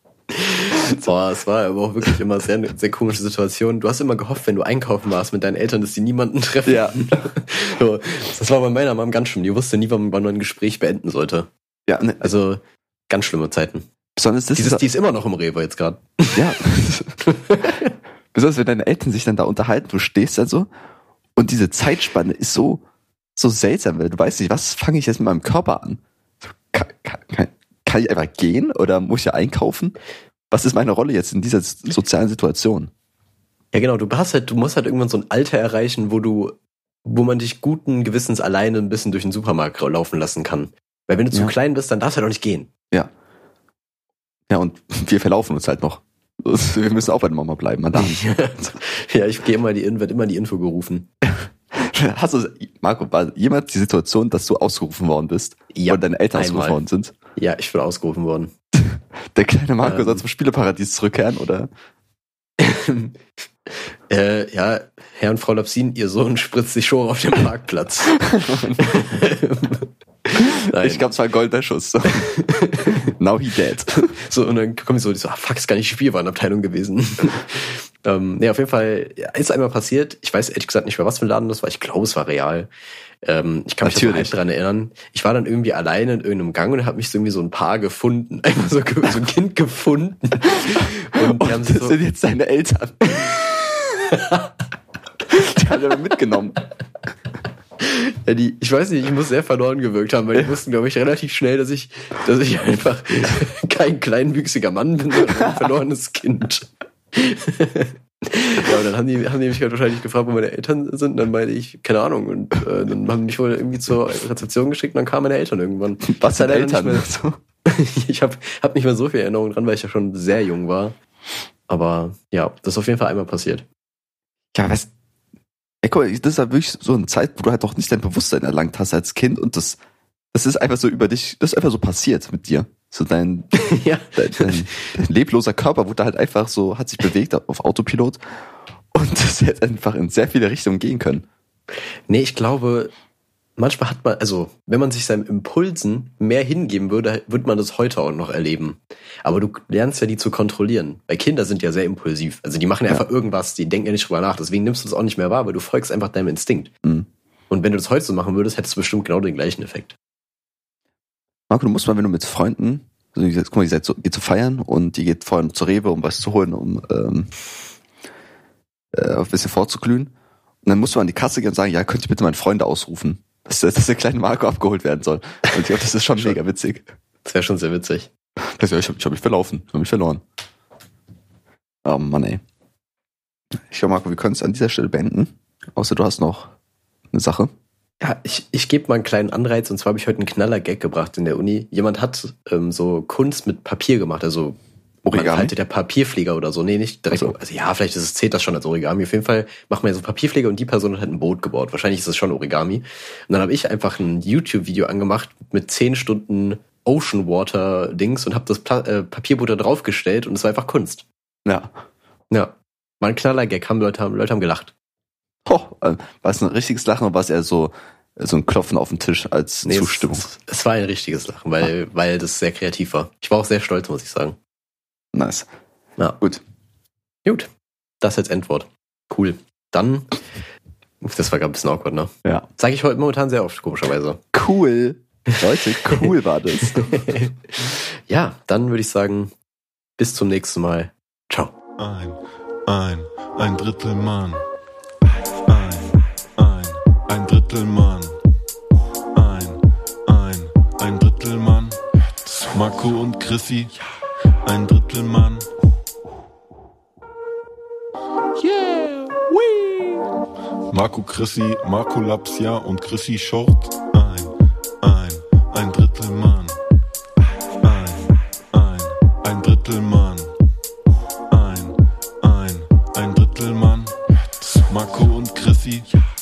Boah, es war aber auch wirklich immer sehr, sehr komische Situation. Du hast immer gehofft, wenn du einkaufen warst mit deinen Eltern, dass die niemanden treffen. Ja. So, das war bei meiner Mom ganz schlimm. Die wusste nie, wann man ein Gespräch beenden sollte. Ja, ne, Also ganz schlimme Zeiten. besonders das Die ist, ist, die ist immer noch im Rewe jetzt gerade. ja. Besonders wenn deine Eltern sich dann da unterhalten, du stehst dann so und diese Zeitspanne ist so, so seltsam, weil du weißt nicht, was fange ich jetzt mit meinem Körper an? Kann, kann, kann, ich einfach gehen oder muss ich ja einkaufen? Was ist meine Rolle jetzt in dieser sozialen Situation? Ja, genau. Du hast halt, du musst halt irgendwann so ein Alter erreichen, wo du, wo man dich guten Gewissens alleine ein bisschen durch den Supermarkt laufen lassen kann. Weil wenn du zu Ja. klein bist, dann darfst du halt auch nicht gehen. Ja. Ja, und wir verlaufen uns halt noch. Wir müssen auch bei der Mama bleiben, Madame. ja, ich gehe immer die, wird immer die Info gerufen. Hast du, Marco, war jemals die Situation, dass du ausgerufen worden bist? Ja, und deine Eltern einmal. ausgerufen worden sind? Ja, ich bin ausgerufen worden. Der kleine Marco Ähm. soll zum Spieleparadies zurückkehren, oder? äh, ja, Herr und Frau Lapsin, ihr Sohn spritzt sich schon auf dem Parkplatz. Ich glaube, es war ein goldener Schuss. Now he dead. So, und dann komme ich so, die so, ah, fuck, ist gar nicht Spielwarenabteilung gewesen. ähm, nee, auf jeden Fall ist einmal passiert. Ich weiß ehrlich gesagt nicht mehr, was für ein Laden das war. Ich glaube, es war real. Ähm, ich kann mich Natürlich. halb dran erinnern. Ich war dann irgendwie alleine in irgendeinem Gang und habe mich so irgendwie so ein Paar gefunden. Einfach so, so ein Kind gefunden. Und die haben Und das so, sind jetzt deine Eltern. die haben wir mitgenommen. Ja, die, ich weiß nicht, ich muss sehr verloren gewirkt haben, weil die wussten, glaube ich, relativ schnell, dass ich, dass ich einfach kein kleinwüchsiger Mann bin, sondern ein verlorenes Kind. ja, und dann haben die, haben die mich halt wahrscheinlich gefragt, wo meine Eltern sind. Dann meinte ich, keine Ahnung. Und äh, dann haben die mich wohl irgendwie zur Rezeption geschickt und dann kamen meine Eltern irgendwann. Was nicht Eltern? mehr- So. ich habe hab nicht mehr so viel Erinnerung dran, weil ich ja schon sehr jung war. Aber ja, das ist auf jeden Fall einmal passiert. Ja, weißt Ey, guck mal, das ist ja wirklich so eine Zeit, wo du halt doch nicht dein Bewusstsein erlangt hast als Kind und das, das ist einfach so über dich, das ist einfach so passiert mit dir. So dein, ja. dein, dein, dein lebloser Körper wurde halt einfach so, hat sich bewegt auf Autopilot und das hätte einfach in sehr viele Richtungen gehen können. Nee, ich glaube, manchmal hat man, also wenn man sich seinen Impulsen mehr hingeben würde, wird man das heute auch noch erleben. Aber du lernst ja die zu kontrollieren. Weil Kinder sind ja sehr impulsiv. Also die machen ja einfach irgendwas, die denken ja nicht drüber nach. Deswegen nimmst du das auch nicht mehr wahr, weil du folgst einfach deinem Instinkt. Mhm. Und wenn du das heute so machen würdest, hättest du bestimmt genau den gleichen Effekt. Marco, du musst mal, wenn du mit Freunden, also gesagt, guck mal, ihr seid so, geht zu feiern und die geht vorhin zur Rewe, um was zu holen, um ähm, äh, ein bisschen vorzuglühen. Und dann musst du an die Kasse gehen und sagen, ja, könnt ihr bitte meinen Freunde ausrufen, dass, dass der kleine Marco abgeholt werden soll. Und ich glaube, das ist schon mega witzig. Das wäre schon sehr witzig. Das, ich habe hab mich verlaufen, ich habe mich verloren. Oh Mann, ey. Ich glaube, Marco, wir können es an dieser Stelle beenden. Außer du hast noch eine Sache. Ja, ich, ich gebe mal einen kleinen Anreiz und zwar habe ich heute einen Knaller-Gag gebracht in der Uni. Jemand hat ähm, so Kunst mit Papier gemacht, also man Origami? faltet der Papierflieger oder so. Nee, nicht direkt. So. Also ja, vielleicht ist es, zählt das schon als Origami. Auf jeden Fall macht man ja so Papierflieger und die Person hat halt ein Boot gebaut. Wahrscheinlich ist es schon Origami. Und dann habe ich einfach ein YouTube-Video angemacht mit 10 Stunden Ocean Water Dings und habe das Pla äh, Papierboot da draufgestellt und es war einfach Kunst. Ja. Ja. War ein Knaller-Gag, haben Leute, haben Leute haben gelacht. Oh, äh, war es ein richtiges Lachen oder war es eher so, so ein Klopfen auf den Tisch als Nee, Zustimmung? Es, es war ein richtiges Lachen, weil, weil das sehr kreativ war. Ich war auch sehr stolz, muss ich sagen. Nice. Ja. Gut. Gut. Das als Endwort. Cool. Dann, das war gerade ein bisschen awkward, ne? Ja. Sage ich heute momentan sehr oft, komischerweise. Cool. Leute, cool war das. ja, dann würde ich sagen, bis zum nächsten Mal. Ciao. Ein, ein, ein Drittel Mann. Ein, ein, ein Drittel Mann. Ein, ein, ein Drittel Mann. Marco und Chrissy. Ein Drittel Mann. Yeah, wee. Marco Chrissy, Marco Lapsia und Chrissy Short. Ein, ein, ein Drittel Mann. Ein, ein, ein Drittel Mann. Ein, ein, ein Drittel Mann. Marco und Chrissy,